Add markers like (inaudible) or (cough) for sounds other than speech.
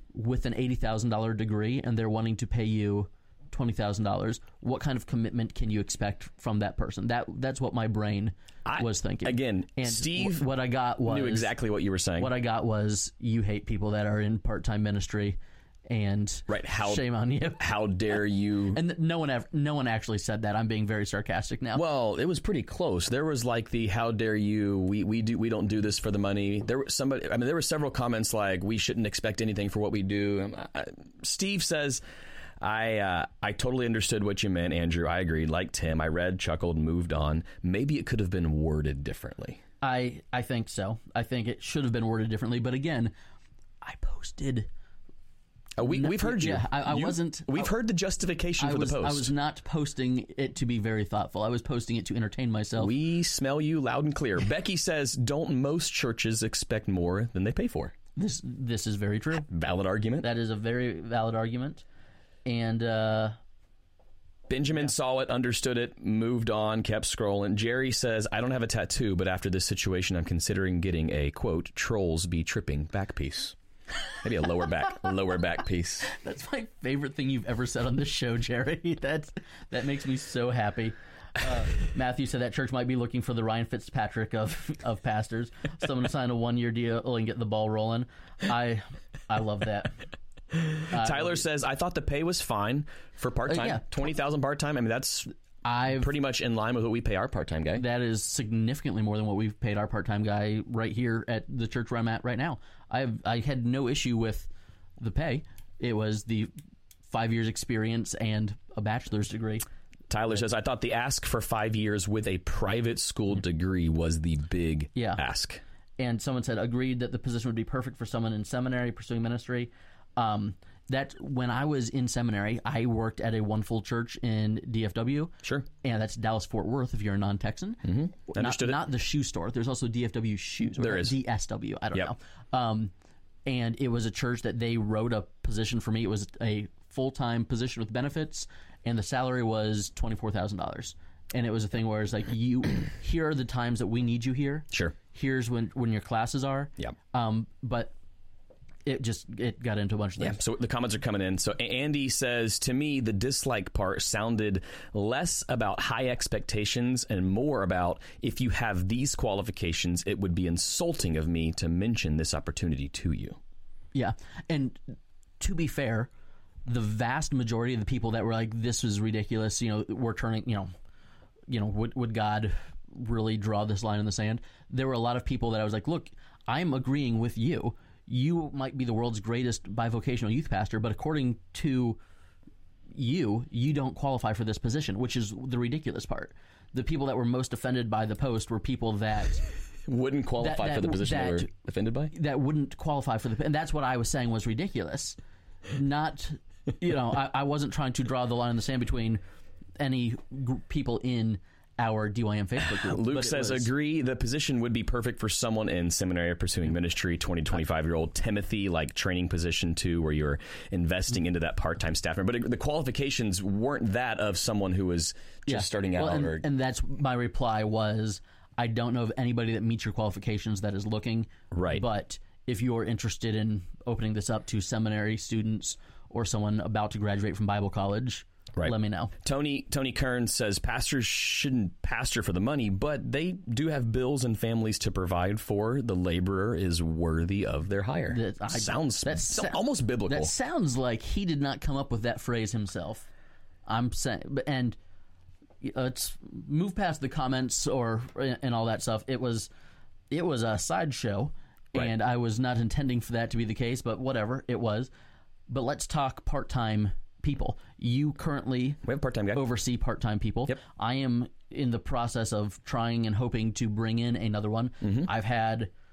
with an eighty thousand dollar degree, and they're wanting to pay you twenty thousand dollars. What kind of commitment can you expect from that person? That that's what my brain I- was thinking. again, and Steve wh- what I got was Knew exactly what you were saying. what I got was you hate people that are in part time ministry, and Right, how- shame on you. How dare (laughs) you? And no one ever, no one actually said that. I'm being very sarcastic now. Well, it was pretty close. There was like the "How dare you? We we do we don't do this for the money." There were somebody. I mean, there were several comments like, "We shouldn't expect anything for what we do." Um, I, Steve says, "I uh, I totally understood what you meant, Andrew. I agreed. Like Tim, I read, chuckled, moved on. Maybe it could have been worded differently." I I think so. I think it should have been worded differently. But again, I posted. Uh, we we've heard you. yeah, I- I You- wasn't- We've heard the justification I for was the post. I was not posting it to be very thoughtful. I was posting it to entertain myself. we smell you loud and clear. (laughs) Becky says, "Don't most churches expect more than they pay for?" This this is very true. Valid argument. That is a very valid argument, and uh, Benjamin saw it, understood it, moved on, kept scrolling. Jerry says, I don't have a tattoo, but after this situation, I'm considering getting a quote, trolls be tripping back piece. Maybe a lower back, lower back piece. (laughs) that's my favorite thing you've ever said on this show, Jerry. (laughs) That's that makes me so happy. Uh, Matthew said that church might be looking for the Ryan Fitzpatrick of of pastors, someone to sign a one year deal and get the ball rolling. I I love that. Tyler says, I thought the pay was fine for part time. Uh, yeah. 20000 part time. I mean, that's I've pretty much in line with what we pay our part time guy. that is significantly more than what we've paid our part time guy right here at the church where I'm at right now. I've I had no issue with the pay. It was the five years experience and a bachelor's degree. Tyler says, I thought the ask for five years with a private school degree was the big Yeah. ask. and someone said agreed that the position would be perfect for someone in seminary pursuing ministry. Um, that when I was in seminary, I worked at a one full church in DFW. Sure. And that's Dallas Fort Worth if you're a non Texan. Mm-hmm. Understood it. Not, not the shoe store. There's also DFW shoes. or There is. DSW. I don't Yep. know. Um, and it was a church that they wrote a position for me. It was a full time position with benefits, and the salary was twenty four thousand dollars. And it was a thing where it's like you, here are the times that we need you here Sure. here's when when your classes are. Yep. Um, but it just it got into a bunch of things. Yeah, so the comments are coming in. So Andy says, to me, the dislike part sounded less about high expectations and more about if you have these qualifications, it would be insulting of me to mention this opportunity to you. Yeah. And to be fair, the vast majority of the people that were like, "This is ridiculous," you know, we're turning, you know, you know, would would God really draw this line in the sand? There were a lot of people that I was like, "Look, I'm agreeing with you. You might be the world's greatest bivocational youth pastor, but according to you, you don't qualify for this position," which is the ridiculous part. The people that were most offended by the post were people that (laughs) Wouldn't qualify that- for the position they were offended by? that wouldn't qualify for the and that's what I was saying was ridiculous. Not you know, I, I wasn't trying to draw the line in the sand between any gr- people in our DYM Facebook group. Luke says, was- agree. The position would be perfect for someone in seminary pursuing ministry, 20, 25 year old Timothy, like training position too, where you're investing into that part time staff member. But it- the qualifications weren't that of someone who was just Yeah. starting out. Well, and, or, and that's my reply was I don't know of anybody that meets your qualifications that is looking. Right. But if you're interested in opening this up to seminary students or someone about to graduate from Bible college, Right. let me know. Tony Tony Kern says pastors shouldn't pastor for the money, but they do have bills and families to provide for. The laborer is worthy of their hire. That- I- Sounds that so- sa- almost biblical. That sounds like he did not come up with that phrase himself. I'm saying, but- and uh, let's move past the comments or and all that stuff. It was it was a sideshow, Right. and I was not intending for that to be the case, but whatever it was. But let's talk part time people. You currently we have a part time guy. oversee part time people. Yep. I am in the process of trying and hoping to bring in another one. Mm-hmm. I've had,